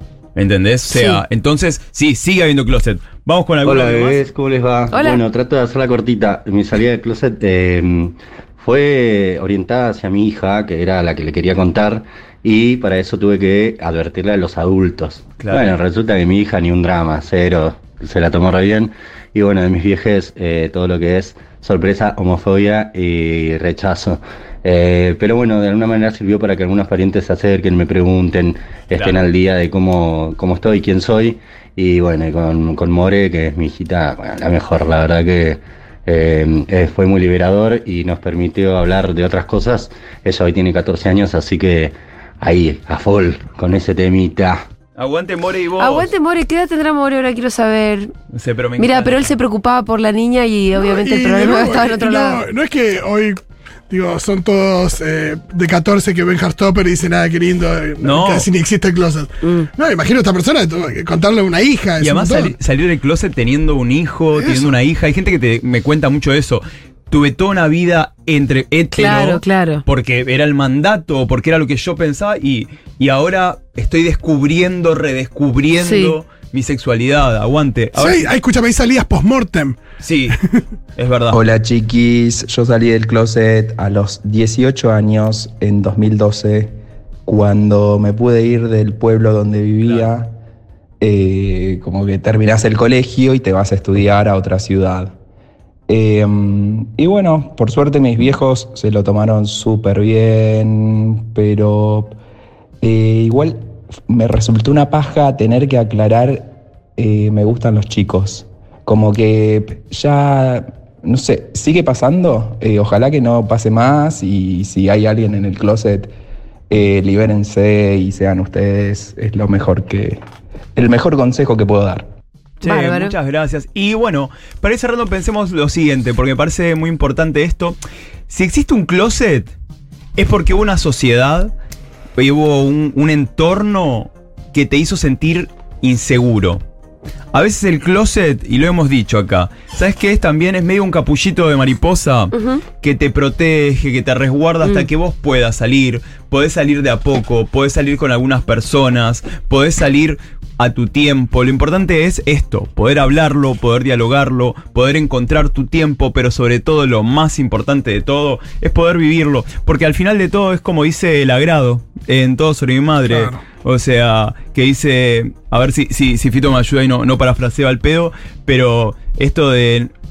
¿Entendés? O sea, Sí. entonces, sí, sigue habiendo closet. Vamos con alguna Hola más. bebés, ¿cómo les va? Hola. Bueno, trato de hacerla cortita. Mi salida del closet eh, fue orientada hacia mi hija, que era la que le quería contar, y para eso tuve que advertirle a los adultos. Claro. Bueno, resulta que mi hija ni un drama, cero, se la tomó re bien. Y bueno, de mis viejes, eh, todo lo que es sorpresa, homofobia y rechazo. Eh, pero bueno, de alguna manera sirvió para que algunos parientes se acerquen, me pregunten, estén Claro. al día de cómo, cómo estoy, quién soy. Y bueno, y con, con More, que es mi hijita, bueno, la mejor, la verdad que eh, eh, fue muy liberador y nos permitió hablar de otras cosas. Ella hoy tiene 14 años, así que ahí, a full, con ese temita. Aguante, More y vos. Aguante, More, ¿qué edad tendrá More? Ahora quiero saber. No sé, pero me Mira, encanta. pero él se preocupaba por la niña y obviamente Y el problema no, estaba en otro no, lado. No es que hoy, digo, son todos eh, de 14 que ven Hardstopper y dicen, nada, qué lindo, eh, No. casi ni existe el closet. Mm. No, imagino a esta persona eh, tuvo que contarle a una hija. es Y un además montón. sali- salir del closet teniendo un hijo, teniendo una hija. Hay gente que te- me cuenta mucho eso. Tuve toda una vida entre hetero, Claro, claro. porque era el mandato, porque era lo que yo pensaba y, y ahora estoy descubriendo, redescubriendo mi sexualidad. Aguante. Ahora Sí, ay, escúchame, hay salidas post-mortem. sí, es verdad. Hola chiquis, yo salí del closet a los 18 años en 2012, cuando me pude ir del pueblo donde vivía, Eh, como que terminás el colegio y te vas a estudiar a otra ciudad. Eh, y bueno, por suerte mis viejos se lo tomaron súper bien, pero eh, igual me resultó una paja tener que aclarar eh, me gustan los chicos. Como que ya, no sé, sigue pasando, eh, ojalá que no pase más y si hay alguien en el closet, eh, libérense y sean ustedes, es lo mejor que, el mejor consejo que puedo dar. Che, Bárbaro. muchas gracias. Y bueno, para ir cerrando pensemos lo siguiente, porque me parece muy importante esto. Si existe un closet, es porque hubo una sociedad, y hubo un, un entorno que te hizo sentir inseguro. A veces el closet, y lo hemos dicho acá, ¿sabes qué es? También es medio un capullito de mariposa Ujú. que te protege, que te resguarda hasta que vos puedas salir. Podés salir de a poco, podés salir con algunas personas, podés salir a tu tiempo. Lo importante es esto, poder hablarlo, poder dialogarlo, poder encontrar tu tiempo, pero sobre todo lo más importante de todo es poder vivirlo. Porque al final de todo es como dice el agrado en todo sobre mi madre. O sea, que dice, a ver si, si, si Fito me ayuda y no, no parafraseo al pedo, pero esto de